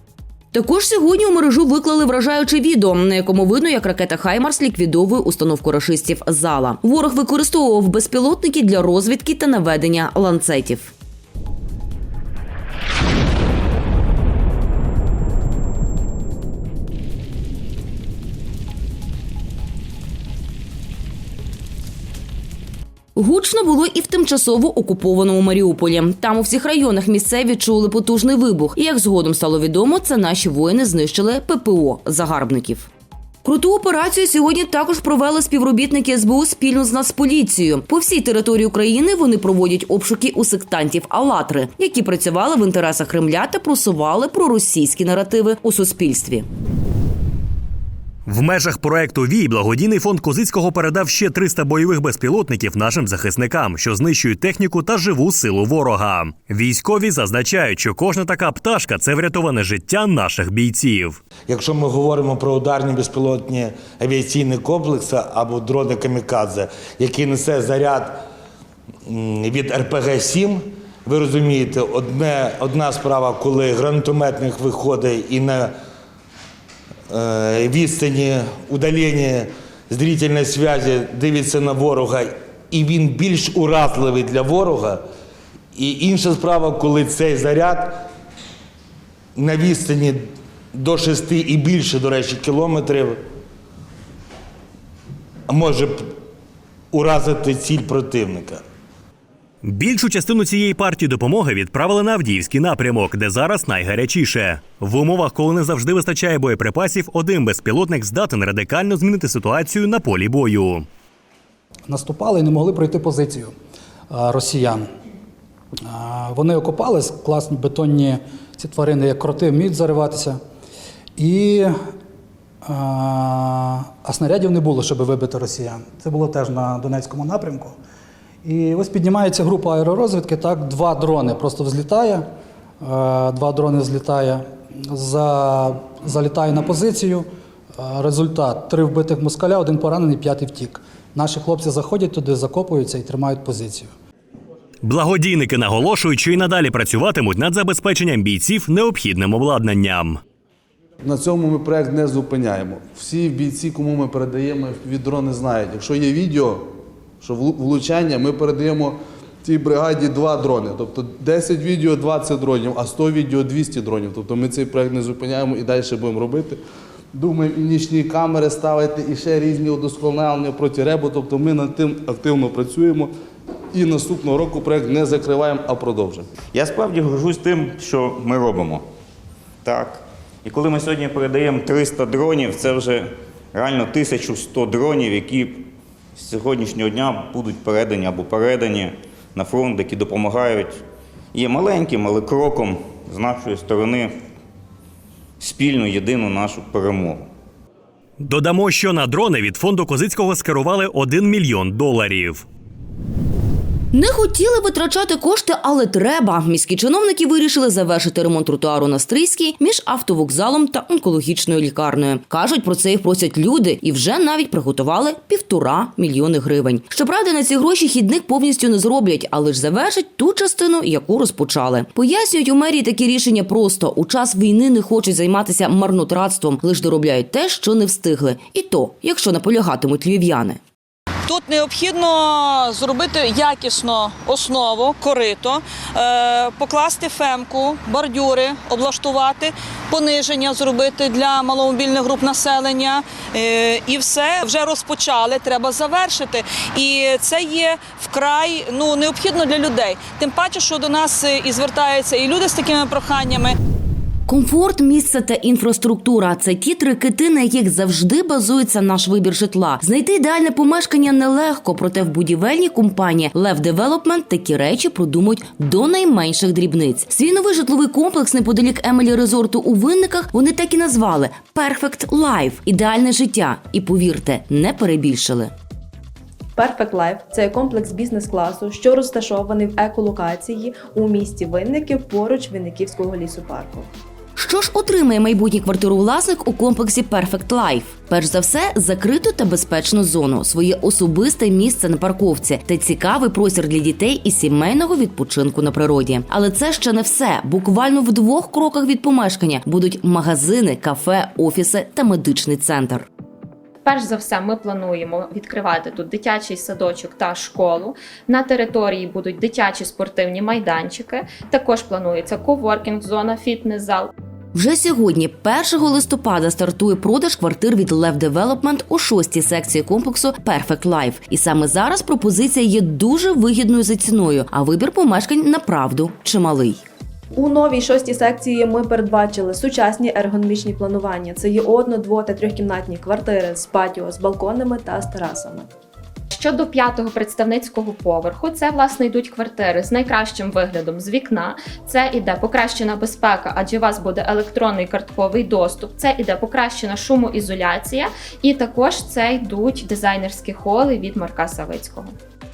Також сьогодні у мережу виклали вражаюче відео, на якому видно, як ракета Хаймарс ліквідовує установку рашистів зала. Ворог використовував безпілотники для розвідки та наведення ланцетів. Гучно було і в тимчасово окупованому Маріуполі. Там у всіх районах місцеві чули потужний вибух. І як згодом стало відомо, це наші воїни знищили ППО загарбників. Круту операцію сьогодні також провели співробітники СБУ спільно з Нацполіцією. По всій території України вони проводять обшуки у сектантів Алатри, які працювали в інтересах Кремля та просували проросійські наративи у суспільстві. В межах проекту Вій благодійний фонд Козицького передав ще 300 бойових безпілотників нашим захисникам, що знищують техніку та живу силу ворога. Військові зазначають, що кожна така пташка це врятоване життя наших бійців. Якщо ми говоримо про ударні безпілотні авіаційні комплекси або дрони камікадзе, який несе заряд від РПГ-7, ви розумієте, одне, одна справа, коли гранатометник виходить і на відстані удалення зрительної зв'язі дивиться на ворога, і він більш уразливий для ворога. І інша справа, коли цей заряд на відстані до 6 і більше, до речі, кілометрів може уразити ціль противника. Більшу частину цієї партії допомоги відправили на Авдіївський напрямок, де зараз найгарячіше. В умовах, коли не завжди вистачає боєприпасів, один безпілотник здатен радикально змінити ситуацію на полі бою. наступали і не могли пройти позицію росіян. Вони окопались, класні бетонні ці тварини, як кроти, вміють зариватися. І, а, а снарядів не було, щоб вибити росіян. Це було теж на Донецькому напрямку. І ось піднімається група аеророзвідки, так, два дрони просто взлітає, е, два дрони взлітає, за, залітає на позицію. Е, Результат: три вбитих москаля, один поранений, п'ятий втік. Наші хлопці заходять туди, закопуються і тримають позицію. Благодійники наголошують, що й надалі працюватимуть над забезпеченням бійців необхідним обладнанням. На цьому ми проект не зупиняємо. Всі бійці, кому ми передаємо від дрони, знають. Якщо є відео, що влучання, ми передаємо цій бригаді два дрони. Тобто 10 відео 20 дронів, а 100 відео 200 дронів. Тобто ми цей проект не зупиняємо і далі будемо робити. Думаємо і нічні камери ставити, і ще різні удосконалення проти ребу. Тобто ми над тим активно працюємо. І наступного року проект не закриваємо, а продовжуємо. Я справді горжусь тим, що ми робимо. Так. І коли ми сьогодні передаємо 300 дронів, це вже реально 1100 дронів, які з сьогоднішнього дня будуть передані або передані на фронт, які допомагають. Є маленьким, але кроком з нашої сторони спільну єдину нашу перемогу. Додамо, що на дрони від фонду Козицького скерували 1 мільйон доларів. Не хотіли витрачати кошти, але треба. Міські чиновники вирішили завершити ремонт тротуару на Стрийській між автовокзалом та онкологічною лікарнею. Кажуть, про це їх просять люди і вже навіть приготували півтора мільйони гривень. Щоправда, на ці гроші хідник повністю не зроблять, але ж завершать ту частину, яку розпочали. Пояснюють у мерії такі рішення просто у час війни не хочуть займатися марнотратством, лише доробляють те, що не встигли. І то, якщо наполягатимуть львів'яни. Тут необхідно зробити якісно основу, корито, е, покласти фемку, бордюри, облаштувати, пониження зробити для маломобільних груп населення. Е, і все вже розпочали, треба завершити. І це є вкрай ну, необхідно для людей. Тим паче, що до нас е, і звертаються і люди з такими проханнями. Комфорт, місце та інфраструктура це ті три кити, на яких завжди базується наш вибір житла. Знайти ідеальне помешкання нелегко, проте в будівельній компанії Лев Девелопмент такі речі продумують до найменших дрібниць. Свій новий житловий комплекс неподалік Емелі Резорту у винниках вони так і назвали Perfect Life – ідеальне життя. І повірте, не перебільшили. Perfect Life – це комплекс бізнес-класу, що розташований в еколокації у місті Винників поруч Винниківського лісопарку. Що ж отримає майбутній квартировласник у комплексі Perfect Life? Перш за все, закриту та безпечну зону, своє особисте місце на парковці та цікавий простір для дітей і сімейного відпочинку на природі. Але це ще не все. Буквально в двох кроках від помешкання будуть магазини, кафе, офіси та медичний центр. Перш за все, ми плануємо відкривати тут дитячий садочок та школу. На території будуть дитячі спортивні майданчики. Також планується коворкінг, зона, фітнес-зал. Вже сьогодні, 1 листопада, стартує продаж квартир від Lev Development у шостій секції комплексу Perfect Life. І саме зараз пропозиція є дуже вигідною за ціною, а вибір помешкань направду чималий. У новій шостій секції ми передбачили сучасні ергономічні планування. Це є одно, дво та трьохкімнатні квартири з патіо, з балконами та з терасами. Щодо п'ятого представницького поверху, це власне йдуть квартири з найкращим виглядом з вікна. Це іде покращена безпека, адже у вас буде електронний картковий доступ. Це іде покращена шумоізоляція, і також це йдуть дизайнерські холи від Марка Савицького.